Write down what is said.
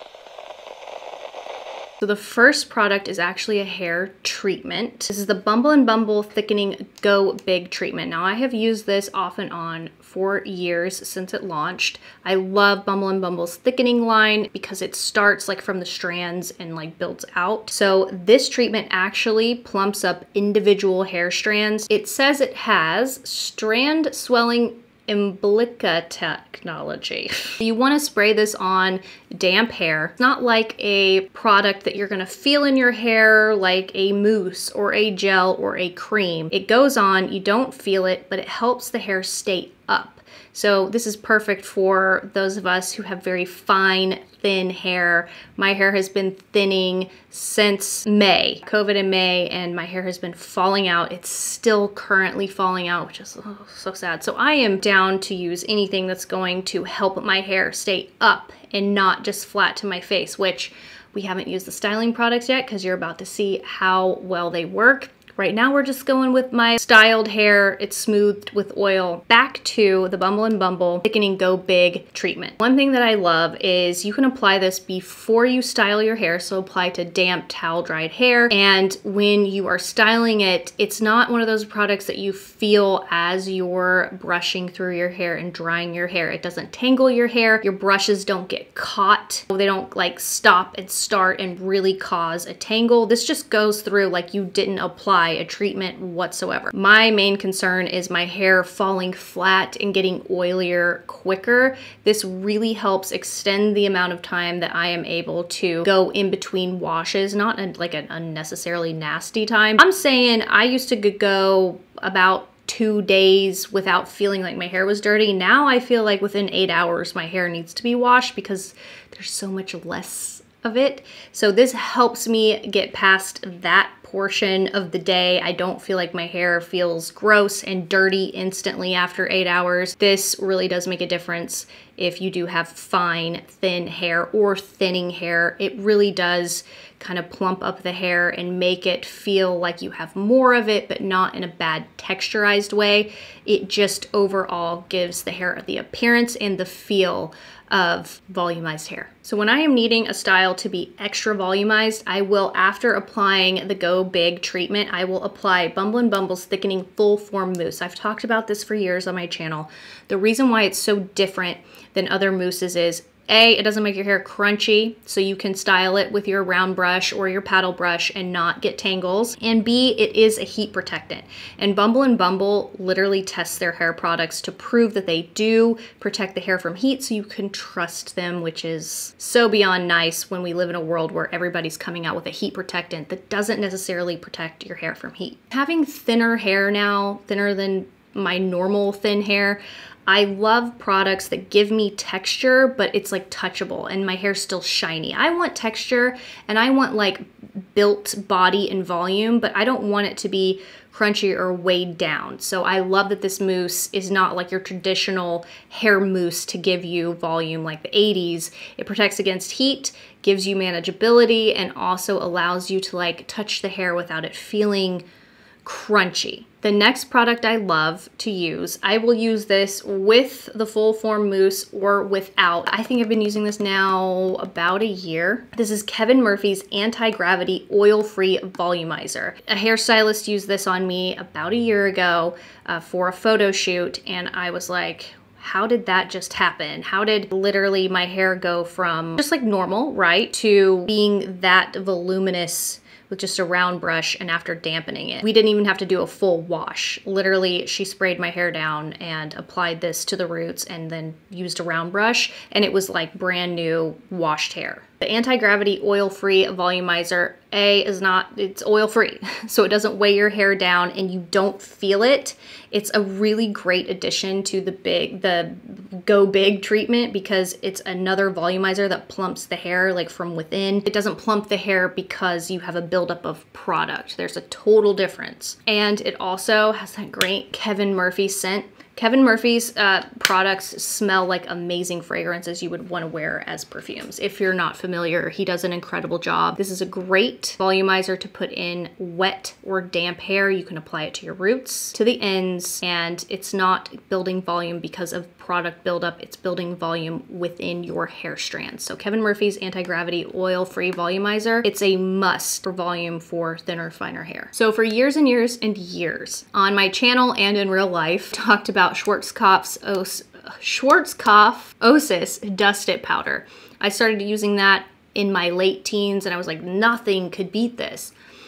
So the first product is actually a hair treatment. This is the Bumble and Bumble Thickening Go Big treatment. Now I have used this off and on for years since it launched. I love Bumble and Bumble's thickening line because it starts like from the strands and like builds out. So this treatment actually plumps up individual hair strands. It says it has strand swelling Emblica technology. You want to spray this on damp hair. It's not like a product that you're going to feel in your hair like a mousse or a gel or a cream. It goes on, you don't feel it, but it helps the hair stay up. So this is perfect for those of us who have very fine, thin hair. My hair has been thinning since May, COVID in May, and my hair has been falling out. It's still currently falling out, which is oh, so sad. So I am down to use anything that's going to help my hair stay up and not just flat to my face, which we haven't used the styling products yet because you're about to see how well they work. Right now we're just going with my styled hair. It's smoothed with oil. Back to the Bumble and Bumble Thickening Go Big treatment. One thing that I love is you can apply this before you style your hair. So apply to damp towel dried hair. And when you are styling it, it's not one of those products that you feel as you're brushing through your hair and drying your hair. It doesn't tangle your hair. Your brushes don't get caught. They don't like stop and start and really cause a tangle. This just goes through like you didn't apply apply a treatment whatsoever. My main concern is my hair falling flat and getting oilier quicker. This really helps extend the amount of time that I am able to go in between washes, not a, like an unnecessarily nasty time. I'm saying I used to go about two days without feeling like my hair was dirty. Now I feel like within eight hours my hair needs to be washed because there's so much less of it. So this helps me get past that portion of the day. I don't feel like my hair feels gross and dirty instantly after eight hours. This really does make a difference if you do have fine, thin hair or thinning hair. It really does kind of plump up the hair and make it feel like you have more of it, but not in a bad texturized way. It just overall gives the hair the appearance and the feel of volumized hair. So when I am needing a style to be extra volumized, I will, after applying the Go Big treatment, I will apply Bumble and Bumble's Thickening Full Form Mousse. I've talked about this for years on my channel. The reason why it's so different than other mousses is a, it doesn't make your hair crunchy, so you can style it with your round brush or your paddle brush and not get tangles. And B, it is a heat protectant. And Bumble and Bumble literally tests their hair products to prove that they do protect the hair from heat so you can trust them, which is so beyond nice when we live in a world where everybody's coming out with a heat protectant that doesn't necessarily protect your hair from heat. Having thinner hair now, thinner than my normal thin hair, I love products that give me texture, but it's like touchable and my hair's still shiny. I want texture and I want like built body and volume, but I don't want it to be crunchy or weighed down. So I love that this mousse is not like your traditional hair mousse to give you volume like the 80s. It protects against heat, gives you manageability, and also allows you to like touch the hair without it feeling crunchy. The next product I love to use, I will use this with the full form mousse or without. I think I've been using this now about a year. This is Kevin Murphy's Anti-Gravity Oil-Free Volumizer. A hairstylist used this on me about a year ago uh, for a photo shoot and I was like, how did that just happen? How did literally my hair go from just like normal, right, to being that voluminous with just a round brush and after dampening it. We didn't even have to do a full wash. Literally, she sprayed my hair down and applied this to the roots and then used a round brush and it was like brand new washed hair. The anti-gravity oil-free volumizer, A, is not, it's oil-free, so it doesn't weigh your hair down and you don't feel it. It's a really great addition to the big, the Go Big treatment because it's another volumizer that plumps the hair like from within. It doesn't plump the hair because you have a buildup of product. There's a total difference. And it also has that great Kevin Murphy scent Kevin Murphy's uh, products smell like amazing fragrances you would want to wear as perfumes. If you're not familiar, he does an incredible job. This is a great volumizer to put in wet or damp hair. You can apply it to your roots, to the ends, and it's not building volume because of product buildup, it's building volume within your hair strands. So Kevin Murphy's Anti-Gravity Oil-Free Volumizer, it's a must for volume for thinner, finer hair. So for years and years and years, on my channel and in real life, talked about Schwarzkopf's Os Schwarzkopf Osis Dust It Powder. I started using that in my late teens and I was like, nothing could beat this.